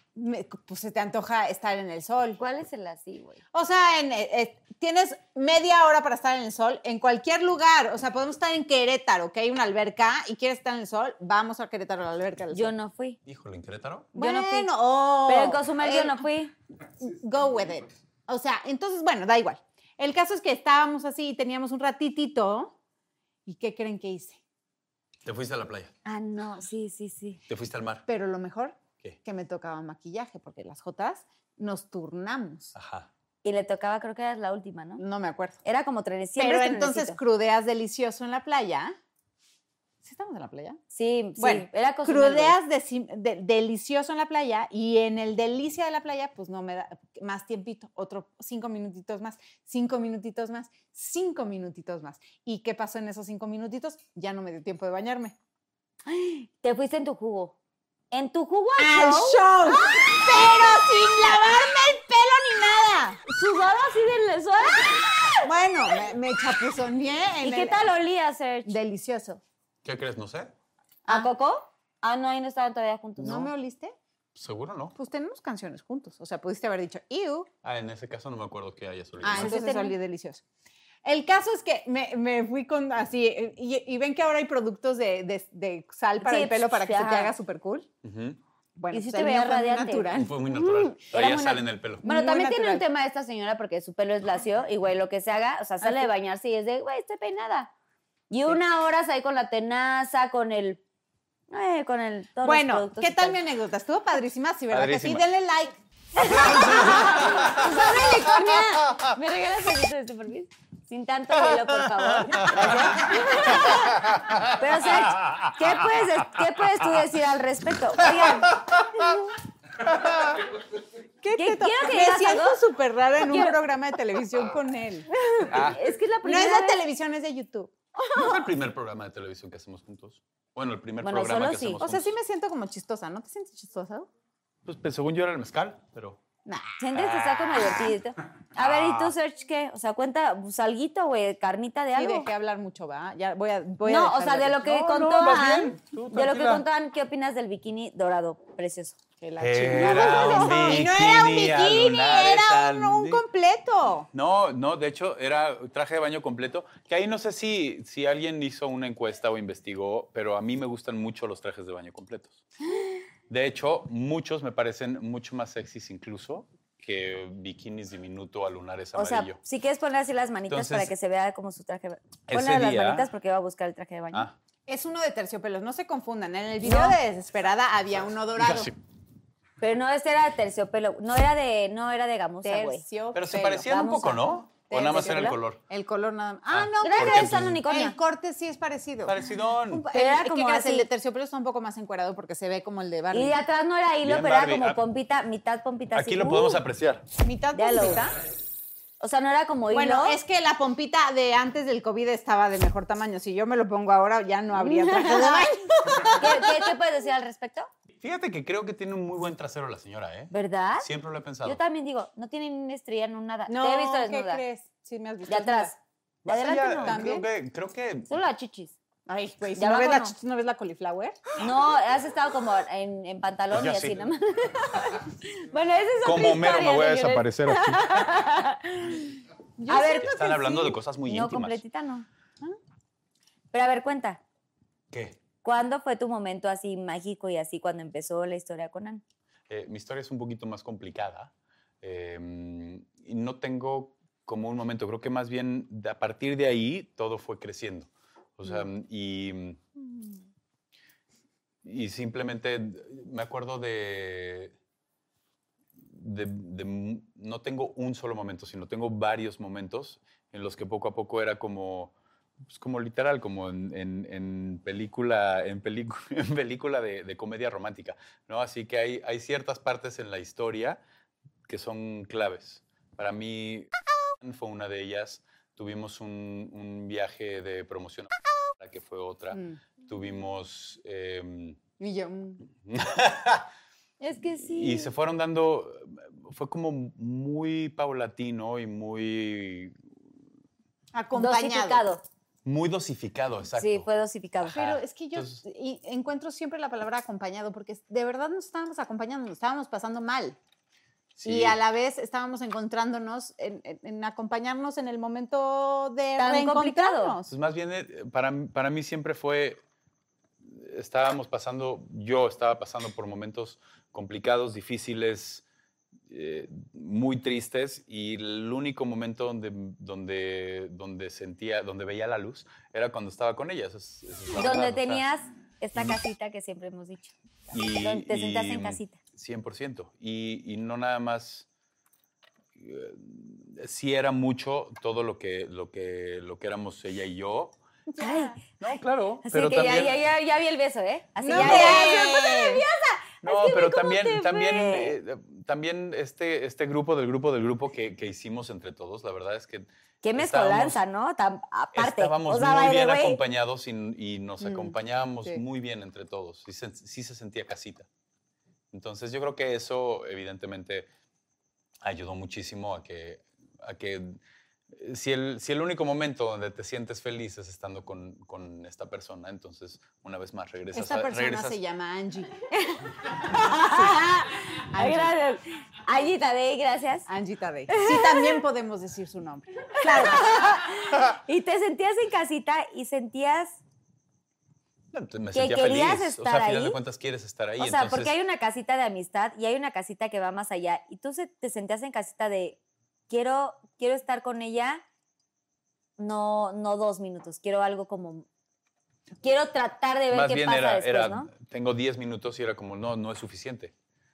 me- pues se te antoja estar en el sol. ¿Cuál es el así, güey? O sea, en- eh, eh, tienes media hora para estar en el sol en cualquier lugar. O sea, podemos estar en Querétaro, que hay una alberca y quieres estar en el sol, vamos a Querétaro a la alberca. del Yo sol. no fui. Híjole, ¿en Querétaro? yo no fui. Bueno, oh, Pero en Cozumel yo eh, no fui. Go with it. O sea, entonces, bueno, da igual. El caso es que estábamos así, teníamos un ratitito. ¿Y qué creen que hice? Te fuiste a la playa, Ah, no, sí, sí, sí. te fuiste al mar. Pero lo mejor, ¿Qué? que me tocaba maquillaje, porque las jotas nos turnamos. Ajá. Y le tocaba, creo que era la última, ¿no? No me acuerdo. Era como trenes. Pero entonces crudeas delicioso en la playa. ¿Sí estamos en la playa? Sí, sí. Bueno, era Cozumel, güey. Crudeas deci- de- delicioso en la playa y en el delicia de la playa, pues no me da más tiempito, otro cinco minutitos más, cinco minutitos más, cinco minutitos más. ¿Y qué pasó en esos cinco minutitos? Ya no me dio tiempo de bañarme. Te fuiste en tu jugo. En tu jugo al ¡Al show, show! ¡Ah! ¡Pero sin lavarme el pelo ni nada! sudado así del sol. Bueno, me, me chapuzoneé. en ¿Y qué el- tal olía, Serge? Delicioso. ¿Qué crees? No sé. ¿A Coco? Ah, no, ahí no estaban todavía juntos. ¿No me oliste? Seguro no. Pues tenemos canciones juntos. O sea, pudiste haber dicho, ¡Ew! Ah, en ese caso no me acuerdo que haya salido. Ah, ¿no? entonces termina. olí delicioso. El caso es que me, me fui con así, eh, y, y ven que ahora hay productos de, de- de sal para Sí, el pelo para que se te ajá. haga súper cool. Ujú. Bueno, Y sí pues te el veías mío fue muy radiante. natural. Fue muy natural. Traía mm, muy sal nat- en el pelo. Bueno, Muy también tiene un natural. tema esta señora porque su pelo es lacio y, güey, lo que se haga, o sea, sale de bañarse y es de, güey, estoy peinada. Y una hora ahí con la tenaza, con el. eh, con el. todos los Bueno, productos ¿qué y tal mi anécdota? Estuvo padrísima, sí, ¿verdad? Que sí, Padrísima. denle like. Susana Unicornia, ¿me regalas el gusto de este perfil? Sin tanto velo, por favor. Gracias. Pero, o sea, ¿qué puedes, qué puedes tú decir al respecto? Oigan, ¿Qué ¿Qué- te to- quiero que me digas siento algo? súper rara en un Quiero- Pues programa de televisión con él. es que es la No primera es de vez- televisión, es de YouTube. ¿No fue el primer programa de televisión que hacemos juntos? Bueno, el primer Bueno, programa solo que sí. hacemos O sea, juntos. sí me siento como chistosa, ¿no te sientes chistosa? Pues, pues, según yo era el mezcal, pero... Sientes que está como divertidito. A ver, ¿y Ah. tú, Serge, qué? O sea, cuenta pues, alguito, güey, carnita de Y algo. dejé hablar mucho, va. Ya voy a. Voy a no, o dejar sea, de lo que No, contó no, más Ann, bien, tú, de lo que tranquila. contó Ann, ¿qué opinas del bikini dorado? Precioso. Que la Era chingada. un Y no era un bikini bikini, lunar, era era un, un un- completo. No, no, de hecho era traje de baño completo, que ahí no sé si, si alguien hizo una encuesta o investigó, pero a mí me gustan mucho los trajes de baño completos. De hecho, muchos me parecen mucho más sexys incluso que bikinis diminuto a lunares O sea, amarillo. si quieres poner así las manitas Entonces, para que se vea como su traje. de ba- ese Ponle las día- manitas porque va a buscar el traje de baño. ah, Es uno de terciopelos, no se confundan. En el video de Desesperada había uno dorado. sí. Pero no, este era de terciopelo. No era de, no era de gamuza, güey. Terciopelo. Pero se parecían un vamos poco, a- ¿no? O nada más era el color. El color nada más. Ah, Ah, no, Gracias, Porque, Susana pues, Unicornia. el corte sí es parecido. Parecidón. Pero era el, que como creas, así. el de terciopelo está un poco más encuadrado porque se ve como el de Barbie. Y de atrás no era hilo, Bien, pero era Barbie. como Ah. pompita, mitad pompita. Aquí así. lo Uh, podemos apreciar. mitad ya lo- pompita. O sea, no era como hilo. Bueno, es que la pompita de antes del COVID estaba de mejor tamaño. Si yo me lo pongo ahora, ya no habría traje de baño. ¿Qué, qué, qué puedes decir al respecto? Fíjate que creo que tiene un muy buen trasero la señora, ¿eh? ¿Verdad? Siempre lo he pensado. Yo también digo, no tiene ni una estrella, no nada. No, Te he visto ¿qué desnuda. crees? Sí, me has visto. De atrás. De Más adelante allá, no. creo que, creo que Solo las chichis. Ay, güey, si ¿De no ves, abajo la, no? chis- ¿no ves la cauliflower? No, has estado como en, en pantalón Yo y así, sí. nada más. bueno, esa es otra Pues como mero historia, me voy a señores. desaparecer aquí. A ver, Están hablando de cosas muy no, íntimas. completita no. ¿Ah? Pero a ver, cuenta. ¿Qué? ¿Cuándo fue tu momento así mágico y así cuando empezó la historia con Ann? Eh, mi historia es un poquito más complicada. eh, y no tengo como un momento, creo que más bien de- a partir de ahí todo fue creciendo. O sea, y, y simplemente d- me acuerdo de, de, de mu- No tengo un solo momento, sino tengo varios momentos en los que poco a poco era como... pues, como literal, como en, en- en película, en película, en película de- de comedia romántica. ¿no? Así que hay, hay ciertas partes en la historia que son claves. Para mí fue una de ellas. Tuvimos un, un viaje de promoción a que fue otra. Tuvimos... em, mm, Y yo, mm. Es que sí. y se fueron dando, fue como muy paulatino y muy acompañado. Dosificado. Muy dosificado, exacto. Sí, fue dosificado. Pero es que yo entonces- y encuentro siempre la palabra acompañado, porque es- de verdad nos estábamos acompañando, nos estábamos pasando mal. Sí. Y a la vez estábamos encontrándonos, en, en- en acompañarnos en el momento de Tan reencontrarnos. Entonces, más bien, eh, para, para mí siempre fue, estábamos pasando, yo estaba pasando por momentos complicados, difíciles, eh, muy tristes, y el único momento donde, donde, donde sentía, donde veía la luz, era cuando estaba con ella. eso es- eso es la verdad, o Donde sea, tenías esta casita que siempre hemos dicho. y- donde te sentías y- en casita. 100%. Y, y no nada más. eh, Sí era mucho todo lo que, lo que, lo que éramos ella y yo. no, claro. Así pero que ya, también, ya, ya, ya vi el beso, ¿eh? Así No, ya, hombre. ya, ya. No, que ve pero cómo te también, también, ve. eh, también este, este grupo del grupo del grupo que, que hicimos entre todos, la verdad es que Qué mezcolanza, ¿no? Tan- aparte. estábamos o sea, by muy the bien way, Mm, acompañados y, y nos acompañábamos sí. muy bien entre todos. Sí se, sí se sentía casita. Entonces yo creo que eso evidentemente ayudó muchísimo a que, a que eh, si, el, si el único momento donde te sientes feliz es estando con, con esta persona, entonces una vez más regresas Esta Pues, a- persona regresas- se llama Angie. ay, gracias. Ayita de gracias. Angie Tadei. Sí, también podemos decir su nombre. Claro. y te sentías en casita y sentías. me que sentía querías feliz. estar o sea, al final ahí. de cuentas quieres estar ahí. o sea, entonces, porque hay una casita de amistad y hay una casita que va más allá. Y tú se- te sentías en casita de quiero, quiero estar con ella, no, no dos minutos, quiero algo como. Quiero tratar de ver más qué bien pasa era, después, era, ¿no? tengo 10 minutos y era como, no, no es suficiente.